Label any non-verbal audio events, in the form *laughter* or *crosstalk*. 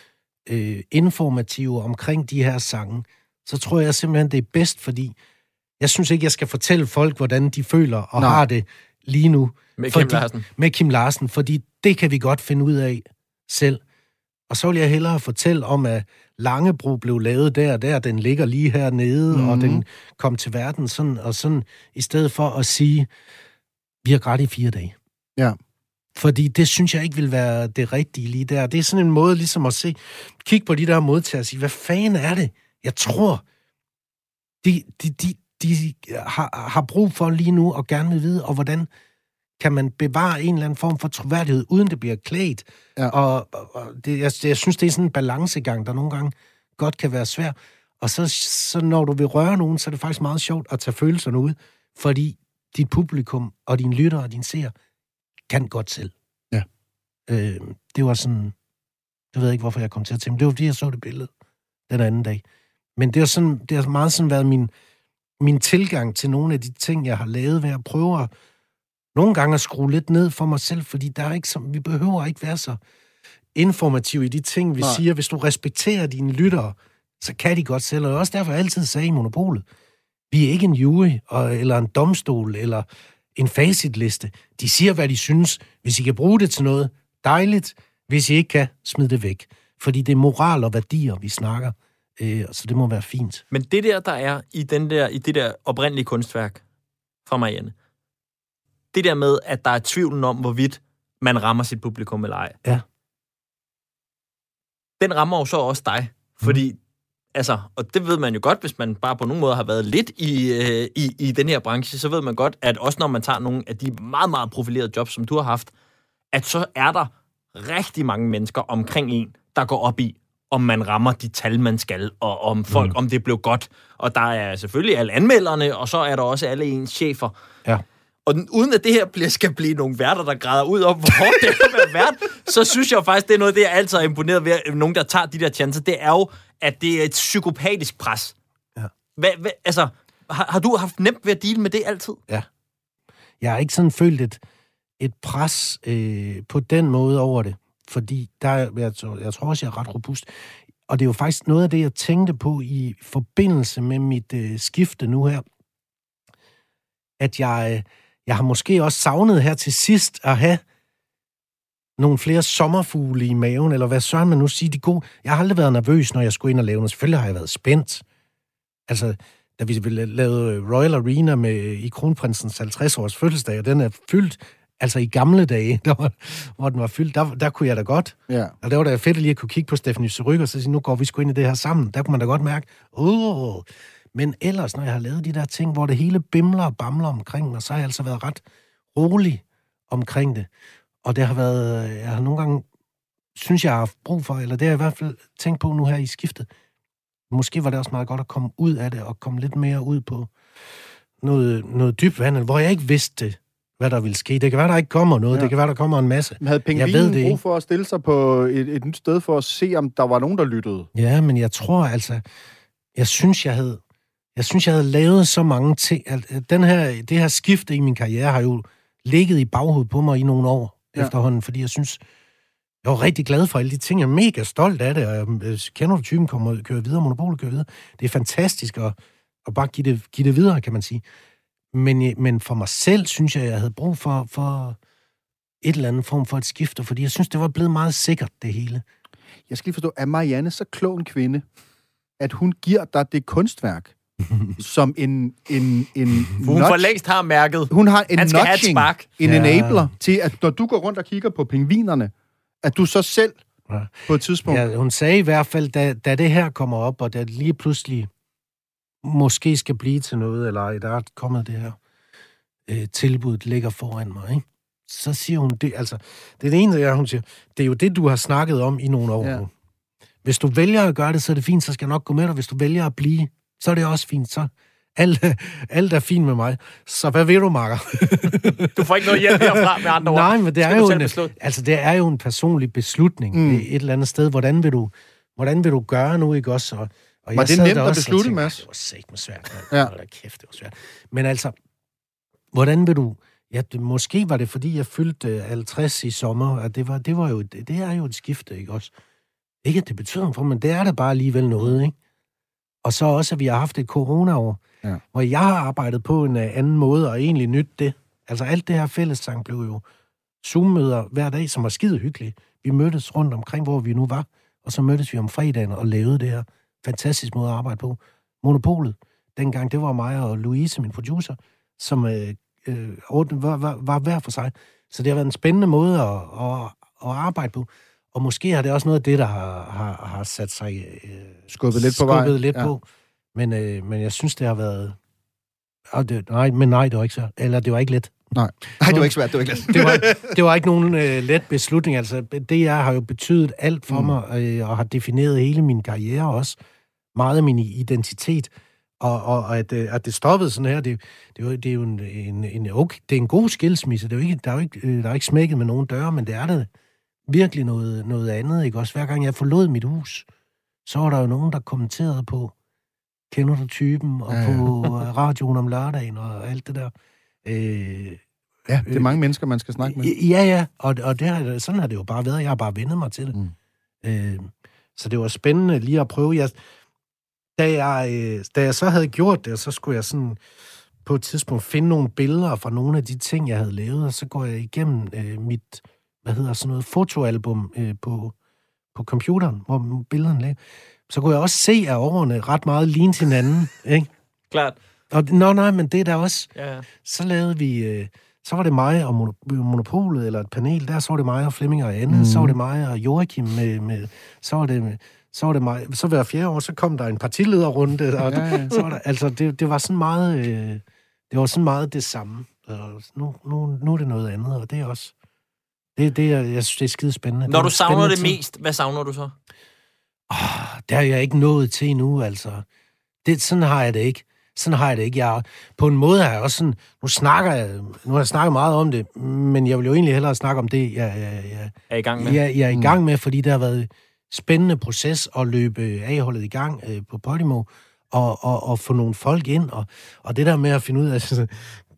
øh, informative omkring de her sange, så tror jeg simpelthen, det er bedst, fordi jeg synes ikke, jeg skal fortælle folk, hvordan de føler og Nej. har det lige nu. Med fordi, Kim Larsen. Med Kim Larsen, fordi det kan vi godt finde ud af selv. Og så vil jeg hellere fortælle om, at Langebro blev lavet der og der, den ligger lige hernede, mm-hmm. og den mhm. kom til verden sådan og sådan, i stedet for at sige, vi har grædt i fire dage. Ja. Fordi det synes jeg ikke vil være det rigtige lige der. Det er sådan en måde ligesom at se, kigge på de der modtagere og sige, hvad fanden er det? Jeg tror, de, de, de, de har, har brug for lige nu og gerne vil vide, og hvordan kan man bevare en eller anden form for troværdighed, uden det bliver klædt. Ja. Og, og det, jeg, jeg synes, det er sådan en balancegang, der nogle gange godt kan være svær. Og så, så når du vil røre nogen, så er det faktisk meget sjovt at tage følelserne ud, fordi dit publikum og dine lytter og dine seere kan godt selv. Ja. Øh, det var sådan... Jeg ved ikke, hvorfor jeg kom til at tænke, det var fordi, jeg så det billede den anden dag. Men det har, sådan, det har meget sådan været min, min tilgang til nogle af de ting, jeg har lavet, ved at prøve at nogle gange at skrue lidt ned for mig selv, fordi der er ikke så, vi behøver ikke være så informative i de ting, vi Nej. siger. Hvis du respekterer dine lyttere, så kan de godt selv. Og også derfor, jeg altid sagde i Monopolet, vi er ikke en jury, og, eller en domstol, eller en facitliste. De siger, hvad de synes. Hvis I kan bruge det til noget, dejligt. Hvis I ikke kan, smid det væk. Fordi det er moral og værdier, vi snakker. Øh, så det må være fint. Men det der, der er i, den der, i det der oprindelige kunstværk fra Marianne, det der med, at der er tvivlen om, hvorvidt man rammer sit publikum eller ej. Ja. Den rammer jo så også dig, fordi mm. altså, og det ved man jo godt, hvis man bare på nogen måde har været lidt i, øh, i, i den her branche, så ved man godt, at også når man tager nogle af de meget, meget profilerede jobs, som du har haft, at så er der rigtig mange mennesker omkring en, der går op i, om man rammer de tal, man skal, og om folk, mm. om det blev godt. Og der er selvfølgelig alle anmelderne, og så er der også alle ens chefer. Ja. Og den, uden at det her bliver, skal blive nogle værter, der græder ud om, hvor det er at være vært, så synes jeg faktisk, det er noget det, jeg altid har imponeret ved, at nogen, der tager de der chancer, det er jo, at det er et psykopatisk pres. Ja. Hvad, hvad, altså, har, har du haft nemt ved at dele med det altid? Ja. Jeg har ikke sådan følt et, et pres øh, på den måde over det, fordi der, jeg, jeg tror også, jeg er ret robust. Og det er jo faktisk noget af det, jeg tænkte på i forbindelse med mit øh, skifte nu her, at jeg... Øh, jeg har måske også savnet her til sidst at have nogle flere sommerfugle i maven, eller hvad søren man nu siger, de gode. Jeg har aldrig været nervøs, når jeg skulle ind og lave noget. Selvfølgelig har jeg været spændt. Altså, da vi lavede Royal Arena med, i Kronprinsens 50-års fødselsdag, og den er fyldt, altså i gamle dage, *laughs* der var, hvor den var fyldt, der, der kunne jeg da godt. Ja. Og der var da fedt at lige at kunne kigge på Stephanie Suryk og så sige, nu går vi sgu ind i det her sammen. Der kunne man da godt mærke, åh, men ellers, når jeg har lavet de der ting, hvor det hele bimler og bamler omkring mig, så har jeg altså været ret rolig omkring det. Og det har været, jeg har nogle gange, synes jeg har haft brug for, eller det har jeg i hvert fald tænkt på nu her i skiftet. Måske var det også meget godt at komme ud af det, og komme lidt mere ud på noget, noget dybt vand, hvor jeg ikke vidste, hvad der ville ske. Det kan være, der ikke kommer noget. Ja. Det kan være, der kommer en masse. Men havde pengvinen brug for at stille sig på et, et nyt sted for at se, om der var nogen, der lyttede? Ja, men jeg tror altså... Jeg synes, jeg havde jeg synes, jeg havde lavet så mange ting. At den her, det her skifte i min karriere har jo ligget i baghovedet på mig i nogle år ja. efterhånden, fordi jeg synes, jeg var rigtig glad for alle de ting. Jeg er mega stolt af det, og jeg øh, kender du typen, kommer kører videre, monopolet kører videre. Det er fantastisk at, at bare give det, give det videre, kan man sige. Men, men for mig selv synes jeg, jeg havde brug for, for et eller andet form for et skifte, fordi jeg synes, det var blevet meget sikkert, det hele. Jeg skal lige forstå, er Marianne så klog en kvinde, at hun giver dig det kunstværk, *laughs* som en, en, en hun nudge. for længst har mærket. Hun har en nudging, en ja. enabler til, at når du går rundt og kigger på pingvinerne, at du så selv ja. på et tidspunkt. Ja, hun sagde i hvert fald, da, da det her kommer op, og da det lige pludselig måske skal blive til noget, eller der er kommet det her øh, tilbud, ligger foran mig, ikke? så siger hun det, altså, det er det ene, jeg, hun siger, det er jo det, du har snakket om i nogle år ja. Hvis du vælger at gøre det, så er det fint, så skal jeg nok gå med dig. Hvis du vælger at blive, så er det også fint. Så alt, *laughs* alt er fint med mig. Så hvad vil du, Marker? du får ikke noget hjælp herfra med andre ord. Nej, men det er, jo en, altså, det er jo en personlig beslutning mm. et eller andet sted. Hvordan vil du, hvordan vil du gøre nu, ikke også? Og, og var det nemt at beslutte, Mads? Det var sæt med svært. Ja. Hold kæft, det var svært. Men altså, hvordan vil du... Ja, det, måske var det, fordi jeg fyldte 50 i sommer, at det var, det var jo, det, det er jo et skifte, ikke også? Ikke, at det betyder noget for, men det er da bare alligevel noget, ikke? Og så også, at vi har haft et corona-år, ja. hvor jeg har arbejdet på en uh, anden måde, og egentlig nyt det. Altså alt det her fællessang blev jo Zoom-møder hver dag, som var skide hyggeligt. Vi mødtes rundt omkring, hvor vi nu var, og så mødtes vi om fredagen og lavede det her fantastisk måde at arbejde på. Monopolet, dengang, det var mig og Louise, min producer, som øh, øh, var, var, var hver for sig. Så det har været en spændende måde at, at, at arbejde på. Og måske har det også noget af det, der har, har, har sat sig... Øh, skubbet lidt på vej. lidt ja. på. Men, øh, men jeg synes, det har været... Og det, nej, men nej, det var ikke så... Eller det var ikke let. Nej, nej det var ikke svært, det var ikke let. det, var, det var ikke nogen øh, let beslutning. Altså, det jeg har jo betydet alt for mm. mig, øh, og har defineret hele min karriere også. Meget af min identitet. Og, og, og at, øh, at det stoppede sådan her, det, det, er jo, det er jo en, en, en, okay, det er en god skilsmisse. Det er jo ikke, der, er jo ikke, øh, der er ikke smækket med nogen døre, men det er det virkelig noget, noget andet, ikke også? Hver gang jeg forlod mit hus, så var der jo nogen, der kommenterede på, kender du typen, og ja, ja. på øh, radioen om lørdagen, og alt det der. Øh, ja, det er mange øh, mennesker, man skal snakke med. Ja, ja, og, og det har, sådan har det jo bare været. Jeg har bare vendet mig til det. Mm. Øh, så det var spændende lige at prøve. Jeg, da, jeg, øh, da jeg så havde gjort det, så skulle jeg sådan på et tidspunkt finde nogle billeder fra nogle af de ting, jeg havde lavet, og så går jeg igennem øh, mit hvad hedder sådan noget, fotoalbum øh, på, på computeren, hvor billederne ligger, så kunne jeg også se, at årene ret meget lignede til hinanden, *laughs* ikke? Klart. Og, nå, nej, men det er der også. Ja, ja. Så lavede vi... Øh, så var det mig og Monopolet, eller et panel, der så var det mig og Flemming og Anne, mm. så var det mig og Joachim med, med så var det så var det mig, så hver fjerde år, så kom der en partilederrunde, og ja, ja. så var der, altså, det, det var sådan meget, øh, det var sådan meget det samme. Og nu, nu, nu er det noget andet, og det er også, det, det jeg, jeg synes, det er skide spændende. Når du savner det ting. mest, hvad savner du så? Oh, det har jeg ikke nået til endnu, altså. Det, sådan har jeg det ikke. Sådan har jeg det ikke. Jeg, på en måde har jeg også sådan... Nu snakker jeg... Nu har jeg snakket meget om det, men jeg vil jo egentlig hellere snakke om det, jeg, jeg, jeg er i gang med. Jeg, jeg er i gang mm. med, fordi det har været spændende proces at løbe A-holdet i gang øh, på Podimo, og, og, og få nogle folk ind, og, og det der med at finde ud af, altså,